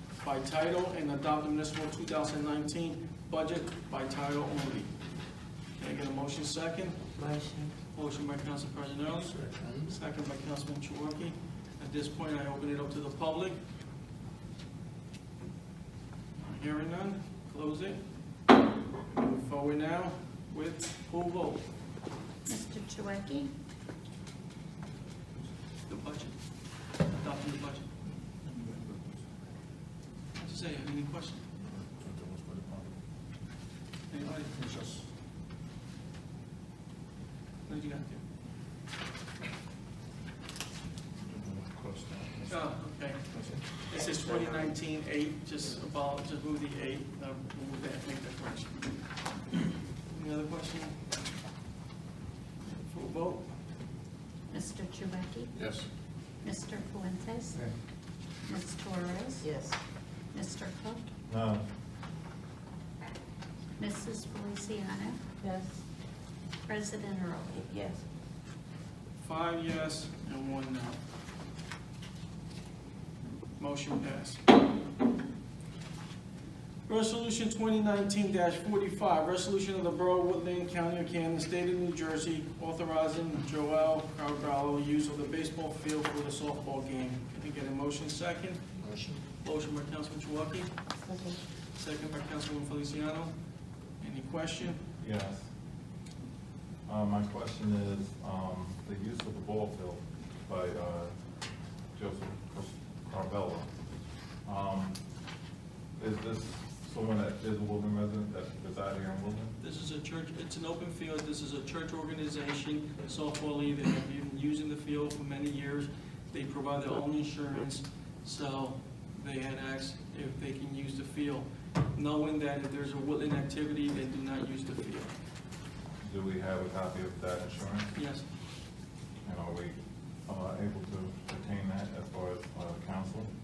by title and adopt the municipal 2019 budget by title only. Can I get a motion second? Motion. Motion by Council President Early, second by Councilman Chouwaki. At this point, I open it up to the public. Hearing none, close it. Move forward now with full vote. Mr. Chouwaki? The budget, adopting the budget. Mr. Say, any question? Anybody? No, you got it. Oh, okay. It says 2019-8, just about, just move the 8, uh, move that, make that correction. Any other question? Full vote? Mr. Chouwaki? Yes. Mr. Fuentes? Ms. Torres? Yes. Mr. Cook? Um, No. Mrs. Feliciano? Yes. President Early? Yes. Five yes and one no. Motion passed. Resolution 2019-45, resolution of the Borough of Woodland, County of Camden, State of New Jersey, authorizing Joel Carvalho use of the baseball field for the softball game. Can I get a motion second? Motion. Motion by Councilman Chouwaki, second by Councilman Feliciano. Any question? Yes. Uh, my question is, um, the use of the ball field by, uh, Joseph Car- Carvello. Um, is this someone that is a Woodland resident that resides here in Woodland? This is a church, it's an open field, this is a church organization, softball league, they have been using the field for many years. They provide their own insurance, so they had asked if they can use the field, knowing that if there's a woodland activity, they do not use the field. Do we have a copy of that insurance? Yes, And are we, uh, able to obtain that as far as, uh, council,